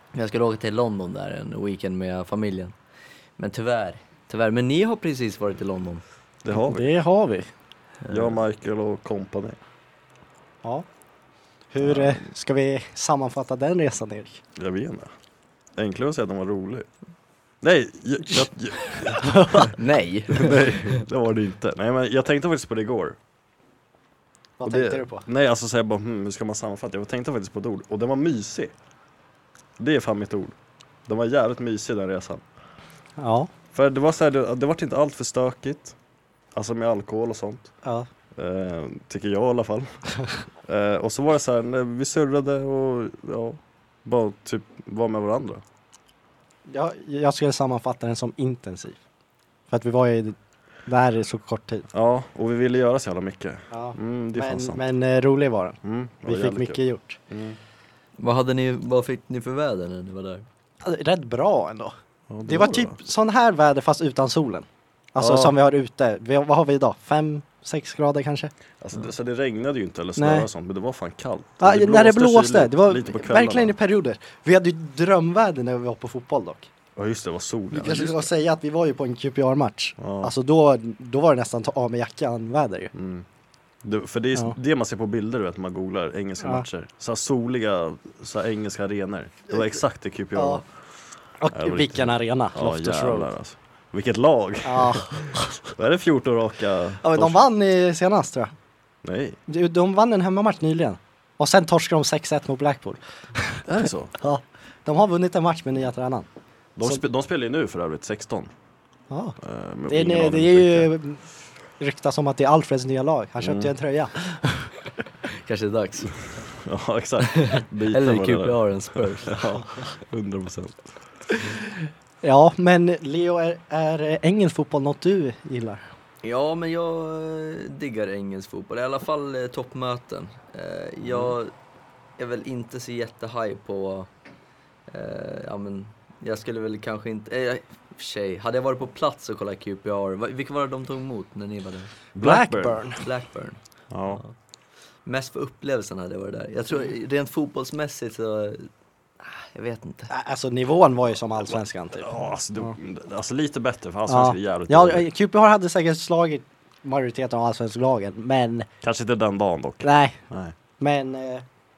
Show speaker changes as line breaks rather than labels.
Jag skulle åka till London där en weekend med familjen. Men tyvärr, tyvärr. Men ni har precis varit i London.
Det har vi.
Det har vi.
Jag, Michael och company.
Ja. Hur eh, ska vi sammanfatta den resan Erik?
Jag vet inte. Enklare att säga att den var rolig. Nej, jag, jag, jag,
Nej!
nej, det var det inte. Nej, men jag tänkte faktiskt på det igår.
Vad
Och
tänkte
det,
du på?
Nej, alltså så jag bara, hmm, hur ska man sammanfatta? Jag tänkte faktiskt på ett ord, och den var mysig. Det är fan mitt ord. Den var jävligt mysig den resan.
Ja.
För det var så här, det, det var inte allt för stökigt. Alltså med alkohol och sånt.
ja.
Eh, tycker jag i alla fall. eh, och så var det så här, när vi surrade och ja, bara typ var med varandra.
Jag, jag skulle sammanfatta den som intensiv. För att vi var ju där i så kort tid.
Ja, och vi ville göra så jävla mycket.
Ja.
Mm, det är fan
Men,
sant.
men eh, rolig var den.
Mm, det var
Vi fick
jävligt
mycket
kul.
gjort.
Mm.
vad, hade ni, vad fick ni för väder när ni var där?
Alltså, Rätt bra ändå.
Ja,
Det var typ sån här väder fast utan solen. Alltså
Ja.
som vi har ute. Vi, vad har vi idag? Fem, sex grader kanske?
Alltså, det, så det regnade ju inte eller
Nej.
snöade och sånt, men det var fan kallt.
Ja, när det blåste,
kyligt,
det var
lite på kvällarna.
verkligen i perioder. Vi hade ju drömväder när vi var på fotboll dock.
Ja just det, det var
Vi
solen.
kanske ska säga att vi var ju på en QPR-match.
Ja.
Alltså då, då var det nästan ta av med jackan-väder ju.
Mm. Det, för det är
Ja.
det man ser på bilder du vet, när man googlar engelska
Ja.
matcher. Så här soliga, så här engelska arenor. Det var exakt det QPR
Ja.
var.
Och
Ja, det var
vilken arena,
Ja,
Loftus
jävlar,
Road.
Alltså. Vilket lag!
Ja.
Vad är det 14 raka?
ja, men de
torsk-
vann i senast tror jag.
Nej,
De, de vann en hemmamatch nyligen. Och sen torskade de 6-1 mot Blackpool.
är det så?
Ja. De har vunnit en match med nya tränaren.
De,
Så-
spe, de spelar ju nu för övrigt, 16.
Ja.
Eh, men
Det, är-
ingen aning
det
hur
är
mycket.
ju ryktas om att det är Alfreds nya lag. Han köpte ju
Mm.
en tröja.
Kanske det är dags.
Ja, exakt. Byta
Eller
varandra.
QPR än Spurs.
Ja, 100 procent.
Ja, men Leo, är, är engelsk fotboll något du gillar?
Ja, men jag eh, diggar engelsk fotboll, i alla fall eh, toppmöten. Eh, jag är väl inte så jättehaj på... Eh, ja, men jag skulle väl kanske inte... Eh, jag- i och för sig, hade jag varit på plats och kollat QPR, va- vilka var det de tog emot när ni var där? Blackburn.
Ja.
Mest för upplevelsen hade jag varit där. Jag tror rent fotbollsmässigt så... ah, Jag vet inte.
Ä- Alltså nivån var ju som allsvenskan typ.
Ja, alltså, det, alltså lite bättre för
Ja,
allsvenskan är jävligt
ja eh,
dålig.
QPR hade säkert slagit majoriteten av allsvenska lagen, men
Kanske inte den dagen dock.
nej,
Nej.
men eh,